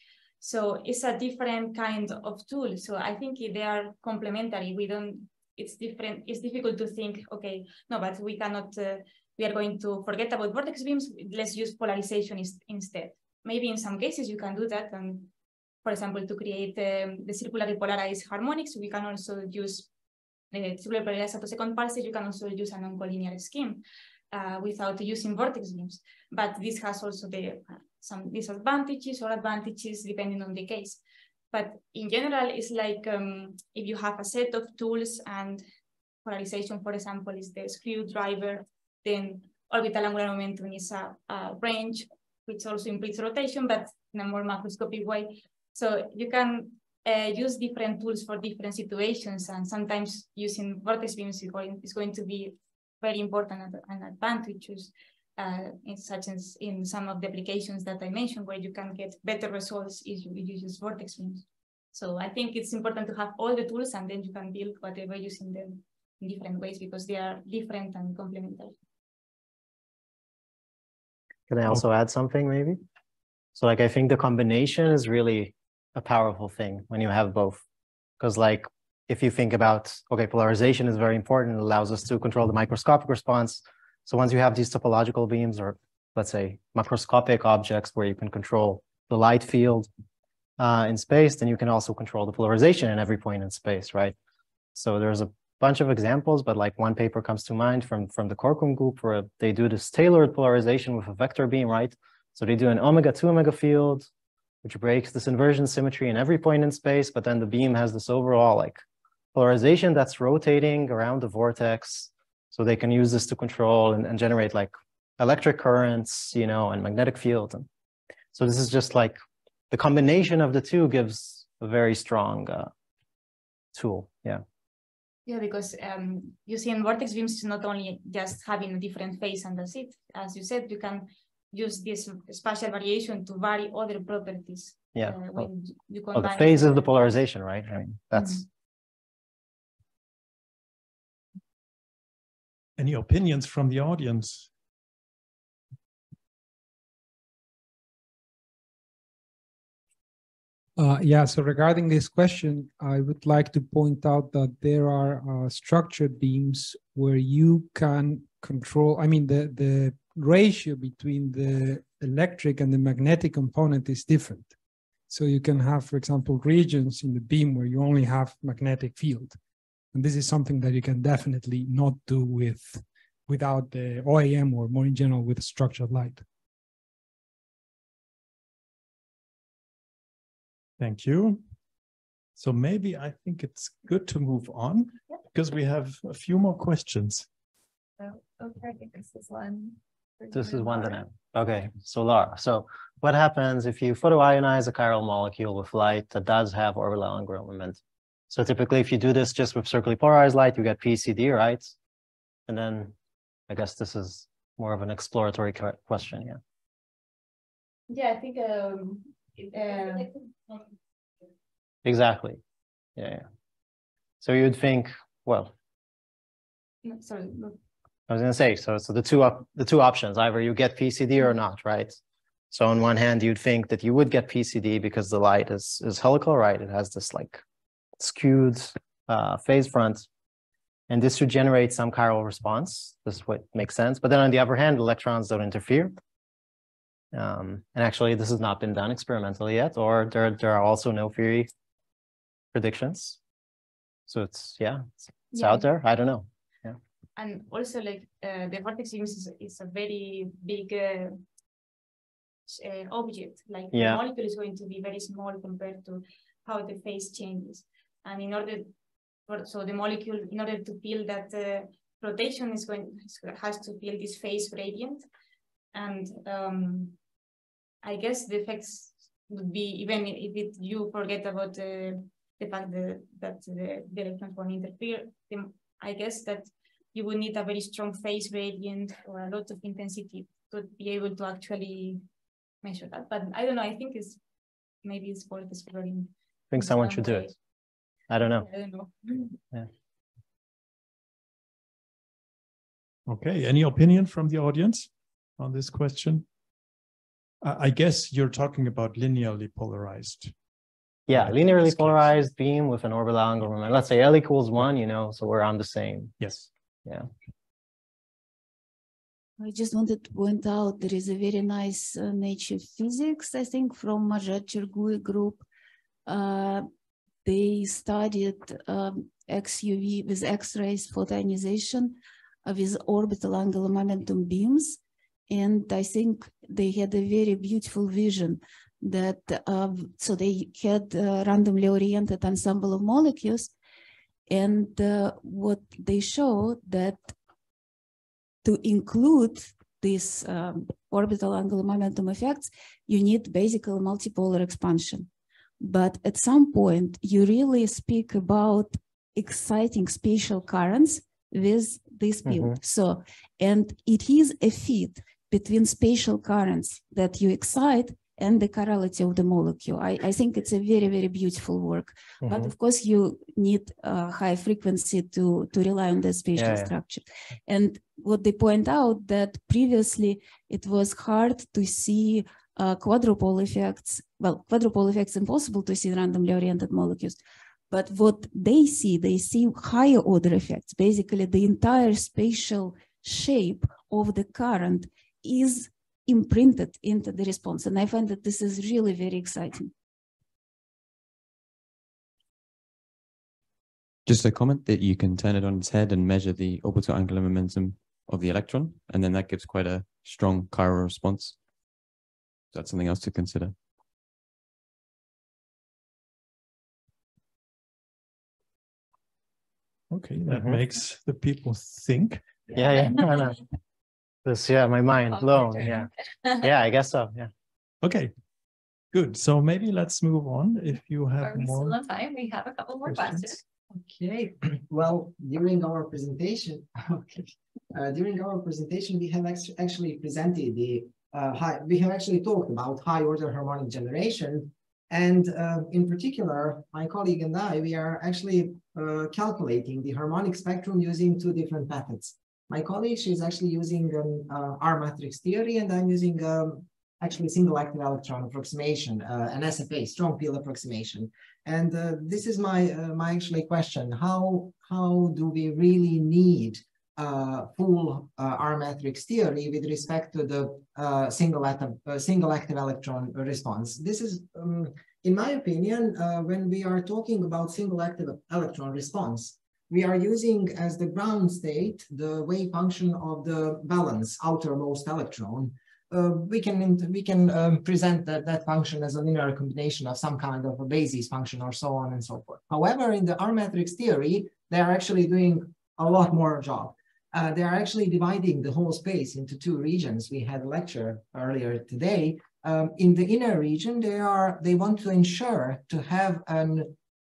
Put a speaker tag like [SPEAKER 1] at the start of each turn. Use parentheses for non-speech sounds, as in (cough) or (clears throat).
[SPEAKER 1] So it's a different kind of tool. So I think they are complementary. We don't, it's different, it's difficult to think, okay, no, but we cannot, uh, we are going to forget about vortex beams, let's use polarization instead. Maybe in some cases you can do that. And for example, to create um, the circularly polarized harmonics, we can also use the polarized attosecond pulses, you can also use a non-collinear scheme uh, without using vortex beams. But this has also the, uh, some disadvantages or advantages depending on the case. But in general, it's like um, if you have a set of tools and polarization, for example, is the screwdriver, then orbital angular momentum is a, a range, which also implies rotation, but in a more macroscopic way. So you can uh, use different tools for different situations, and sometimes using vortex beams is going, is going to be very important and advantageous, uh, in such as in some of the applications that I mentioned, where you can get better results if you, you use vortex beams. So I think it's important to have all the tools, and then you can build whatever using them in different ways because they are different and complementary.
[SPEAKER 2] Can I also add something maybe? So like I think the combination is really a powerful thing when you have both. Because like if you think about, okay, polarization is very important. It allows us to control the microscopic response. So once you have these topological beams or let's say macroscopic objects where you can control the light field, uh, in space, then you can also control the polarization in every point in space, right? So there's a bunch of examples, but like one paper comes to mind from, from the Corkum group where they do this tailored polarization with a vector beam, right? So they do an omega two omega field, which breaks this inversion symmetry in every point in space, but then the beam has this overall like polarization that's rotating around the vortex. So they can use this to control and, and generate like electric currents, you know, and magnetic fields. And so this is just like the combination of the two gives a very strong uh, tool. Yeah.
[SPEAKER 1] Yeah, because um, using vortex beams is not only just having a different phase and that's it. As you said, you can use this spatial variation to vary other properties.
[SPEAKER 2] Yeah.
[SPEAKER 1] Uh,
[SPEAKER 2] well,
[SPEAKER 1] when you
[SPEAKER 2] well, the phase
[SPEAKER 1] it.
[SPEAKER 2] is the polarization, right? I mean, that's
[SPEAKER 1] Mhm.
[SPEAKER 3] Any opinions from the audience?
[SPEAKER 4] Uh, yeah, so regarding this question, I would like to point out that there are uh, structured beams where you can control, I mean, the, the ratio between the electric and the magnetic component is different. So you can have, for example, regions in the beam where you only have magnetic field. And this is something that you can definitely not do with without the OAM or more in general with structured light.
[SPEAKER 3] Thank you. So maybe I think it's good to move on because we have a few more questions.
[SPEAKER 5] So, okay, I think this is one. For
[SPEAKER 2] This is one that
[SPEAKER 5] Laura.
[SPEAKER 2] I, okay, so Laura, so what happens if you photoionize a chiral molecule with light that does have orbital angular momentum? So typically, if you do this just with circularly polarized light, you get PCD, right? And then I guess this is more of an exploratory question, yeah.
[SPEAKER 1] Yeah, I think um, it, uh,
[SPEAKER 2] Exactly. Yeah, yeah. So you'd think, well,
[SPEAKER 1] no, sorry, no.
[SPEAKER 2] I was gonna say, so so the two up the two options, either you get PCD or not, right? So on one hand, you'd think that you would get PCD because the light is is helical, right? It has this like skewed uh, phase front, and this should generate some chiral response. This is what makes sense. But then on the other hand, electrons don't interfere. Um, and actually, this has not been done experimentally yet, or there there are also no theory predictions. So it's yeah, it's, it's
[SPEAKER 1] Yeah.
[SPEAKER 2] out there. I don't know.
[SPEAKER 1] And also like uh, the vortex beams is, is a very big uh, uh, object. Like
[SPEAKER 2] Yeah.
[SPEAKER 1] the molecule is going to be very small compared to how the phase changes. And in order for so the molecule, in order to feel that uh, rotation is going has to feel this phase gradient, and um, I guess the effects would be even if it, you forget about uh, the fact that, that the, the electrons won't interfere. then I guess that you would need a very strong phase gradient or a lot of intensity to be able to actually measure that. But I don't know. I think it's maybe it's worth exploring.
[SPEAKER 2] I think someone
[SPEAKER 1] some
[SPEAKER 2] should do it. I don't know.
[SPEAKER 1] I don't know. (laughs)
[SPEAKER 2] Yeah.
[SPEAKER 3] Okay, any opinion from the audience on this question? I I guess you're talking about linearly polarized.
[SPEAKER 2] Yeah, linearly polarized beam with an orbital angle moment. Let's say L equals one, you know, so we're on the same.
[SPEAKER 3] Yes.
[SPEAKER 2] Yeah.
[SPEAKER 6] I just wanted to point out there is a very nice uh, nature physics, I think, from Majed Chergui group. Uh, they studied um, XUV with X-rays photoionization uh, with orbital angular momentum beams. And I think they had a very beautiful vision that, uh, so they had a randomly oriented ensemble of molecules. And uh, what they show that to include these um, orbital angular momentum effects, you need basically multipolar expansion. But at some point, you really speak about exciting spatial currents with this field. So, and it is a fit between spatial currents that you excite and the chirality of the molecule. I, I think it's a very, very beautiful work. But
[SPEAKER 2] Mhm.
[SPEAKER 6] of course, you need a high frequency to, to rely on the spatial
[SPEAKER 2] Yeah, yeah.
[SPEAKER 6] structure. And what they point out that previously it was hard to see uh, quadrupole effects. Well, quadrupole effects impossible to see in randomly oriented molecules. But what they see, they see higher order effects. Basically, the entire spatial shape of the current is imprinted into the response. And I find that this is really very exciting.
[SPEAKER 7] Just a comment that you can turn it on its head and measure the orbital angular momentum of the electron, and then that gives quite a strong chiral response. Is that's something else to consider.
[SPEAKER 3] Okay, that
[SPEAKER 2] mm -hmm.
[SPEAKER 3] makes the people think.
[SPEAKER 2] Yeah, yeah. I know. This, yeah, my mind blown. Yeah. (laughs) Yeah, I guess so. Yeah.
[SPEAKER 3] Okay, good. So maybe let's move on if you have
[SPEAKER 5] Are we still
[SPEAKER 3] more.
[SPEAKER 5] on time? We have a couple more
[SPEAKER 3] questions?
[SPEAKER 5] questions.
[SPEAKER 8] Okay, (clears throat) well, during our presentation, (laughs) okay, uh, during our presentation, we have actu- actually presented the uh, high, we have actually talked about high order harmonic generation. And uh, in particular, my colleague and I, we are actually uh, calculating the harmonic spectrum using two different methods. My colleague, she's actually using um, uh, R matrix theory, and I'm using um, actually single active electron approximation, uh, an SFA, strong field approximation. And uh, this is my uh, my actually question: How how do we really need uh, full uh, R matrix theory with respect to the single atom single active electron response? This is, um, in my opinion, when we are talking about single active electron response, we are using as the ground state the wave function of the valence outermost electron uh, we can we can um, present that that function as a linear combination of some kind of a basis function or so on and so forth. However, in the R matrix theory, they are actually doing a lot more job. Uh, they are actually dividing the whole space into two regions. We had a lecture earlier today. Um, in the inner region, they are they want to ensure to have an